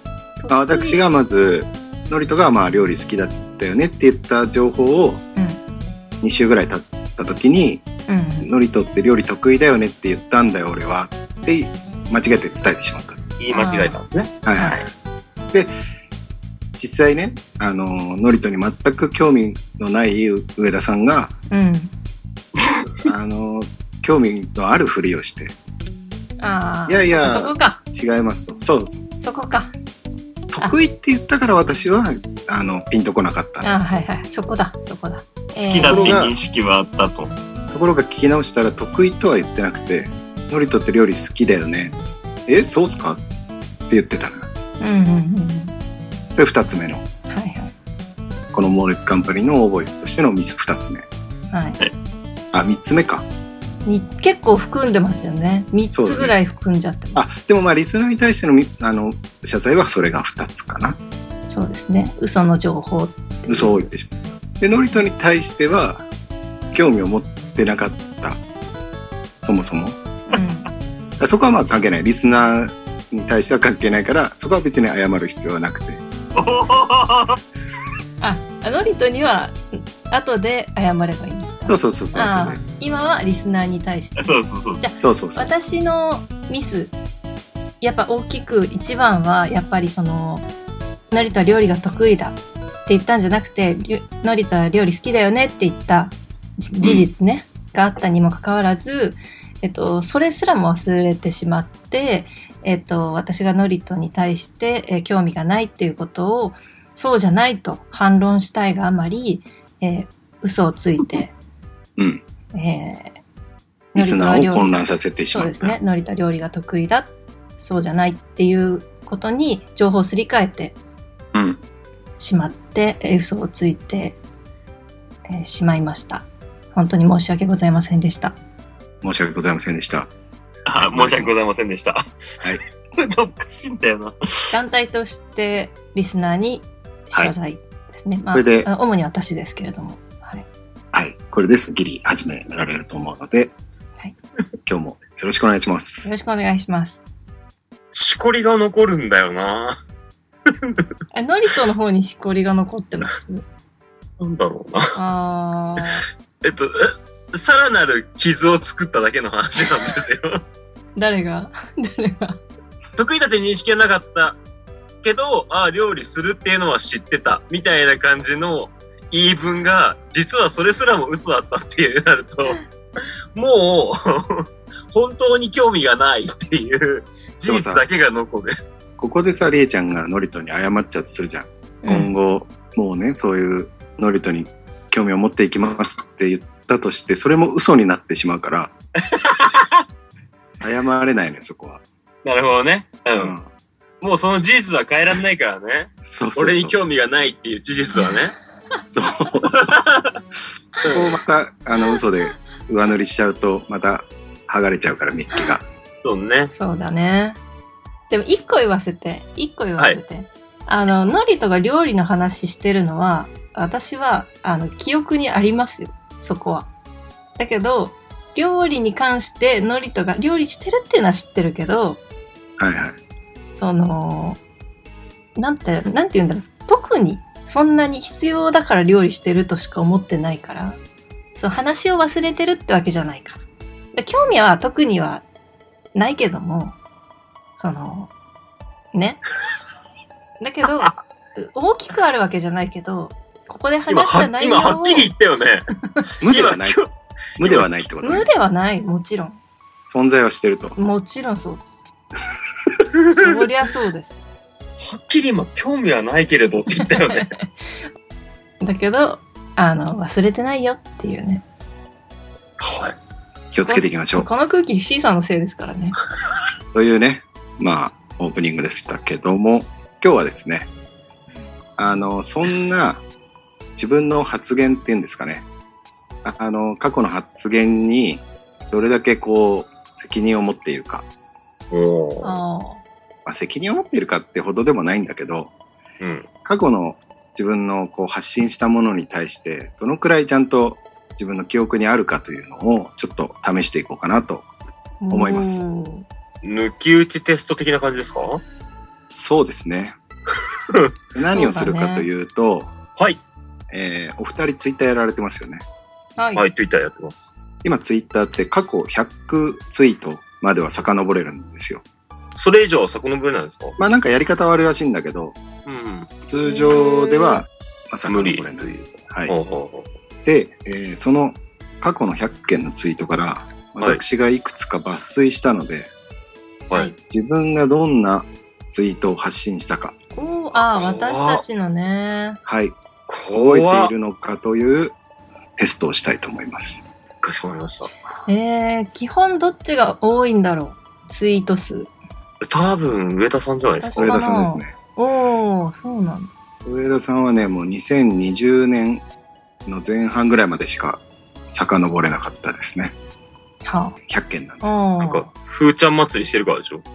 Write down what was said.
まあ私がまずノリトがまあ料理好きだったよねって言った情報を2週ぐらい経った時にうん、うんノリトって料理得意だよねって言ったんだよ俺はって間違えて伝えてしまった言い間違えたんですね。はいはい、で実際ねあのノリトに全く興味のない上田さん がうんあの興味のあるふりをしてああいやいやそこか違いますとそうそこか得意って言ったから私はあのピンとこなかったんあーです、はいはいそこだそこだ好きだっとこてろが認識はあったと。ところが聞き直したら得意とは言ってなくて「ノリトって料理好きだよね」「えそうっすか?」って言ってたのよえーうんうんうんそれ2つ目のはいはいこの猛烈カンパニーのオーボイスとしてのミス2つ目はいあ3つ目かみ結構含んでますよねそうで3つすねぐらい含んじゃってまあでもまあリスナーに対してのみあの謝罪はそれが2つかなすそうですね嘘の情報っていう嘘を言ってしまったでノリトに対しては興味を持ってなかったそもそもうんそこはまあ関係ない。リスナーに対しては関係ないから、そこは別に謝る必要はなくて。おー ああのリトにはん後で謝ればいいんですかそうそうそうそう。ああ今はリスナーに対してそうそうそう。そうそうそう。私のミスやっぱ大きく一番はやっぱりそののりとは料理が得意だって言ったんじゃなくてりゅのりとは料理好きだよねって言ったじ事実ね、があったにもかかわらず、えっと、それすらも忘れてしまって、えっと、私がのりとに対して、えー興味がないっていうことをそうじゃないと反論したいがあまり、えー嘘をついて、うん。えーリスナのりとは料理ーを混乱させてしそうまっでた。すね。のりた料理が得意だ、そうじゃないっていうことに情報をすり替えてうん。しまって、えー嘘をついて、えーしまいました。本当に申し訳ございませんでした。申し訳ございませんでした。。あ、 申し訳ございませんでした。はい これおかしいんだよな。団体としてリスナーに謝罪ですね。これでまあ、あ主に私ですけれども。はい。はい。これですっきり始められると思うので、はい 今日もよろしくお願いしますよ。ろしくお願いします。しこりが残るんだよな。あのりとの方にしこりが残っ てます。なんだろうな。あー。えっと、えさらなる傷を作っただけの話なんですよ。誰が誰が 得意だって認識はなかったけど、ああ、料理するっていうのは知ってた。みたいな感じの言い分が、実はそれすらも嘘だったっていうなる と、もう、本当に興味がないっていう事実だけが残る。ここでさ、りえちゃんがノリトに謝っちゃうとするじゃん。今後、もうね、そういうノリトに興味を持っていきますって言ったとして、それも嘘になってしまうから、謝れないのよ、そこは。 なるほどね。う。。うんもうその事実は変えられないからね。そうそうそう 俺に興味がないっていう事実はね。そう。そこをまた、あの、嘘で上塗りしちゃうと、また、剥がれちゃうから、ミッキーが。そうね。そうだね。でも一個言わせて、一個言わせて。あの、のりとが料理の話してるのは、私は、あの、記憶にありますよ。そこは。だけど、料理に関して、のりとが料理してるっていうのは知ってるけど、はいはい。その、なんて、なんて言うんだろう。特に、そんなに必要だから料理してるとしか思ってないから、その話を忘れてるってわけじゃないから。で興味は特にはないけども、その、ね。だけ ど、大きくあるわけじゃないけど、ここで今話したは、内容今をはっきり言ったよね。無ではない今。今無ではないってことね無ではない、もちろん。存在はしてると。もちろんそう です。そりゃそうです。日はっきり今、興味はないけれどって言った よね。だけど、あの、忘れてないよっていうね。はい。気をつけていきましょう。この空気、C さんのせいですからね。というね、まあ、オープニングでしたけども、今日はですね、あの、そんな自分の発言っていうんですかね、ああの、過去の発言にどれだけこう、責任を持っているか、おあまあ、責任を持っているかってほどでもないんだけど、うん。過去の自分のこう発信したものに対して、どのくらいちゃんと自分の記憶にあるかというのをちょっと試していこうかなと。あ。思いますうん。抜き打ちテスト的な感じですかはそうです ね。何をするかというと、い。えーお二人ツイッターやられてますよね。はい。はい、Twitter やってます。今ツイッターって過去100ツイートまでは遡れるんですよ。それ以上は遡れないですかまあなんかやり方はあるらしいんだけど、うん。通常では、まあ、遡無れ理。ない。はい。ほうほうほで、えーその過去の100件のツイートから、はい私がいくつか抜粋したので、うはい。自分がどんなツイートを発信したか、おーああ、私たちのね。はい、覚え怖ているっ。のかというテストをしたいと思います。かしこまりました。えー、基本どっちが多いんだろう。ツイート数。多分、上田さんじゃないです上か。田さんですね。おお、そうなんだ。上田さんはねもう2020年の前半ぐらいまでしか遡れなかったですねは100件なんであ。おなんーか、ふーちゃん祭りしてるからでしょ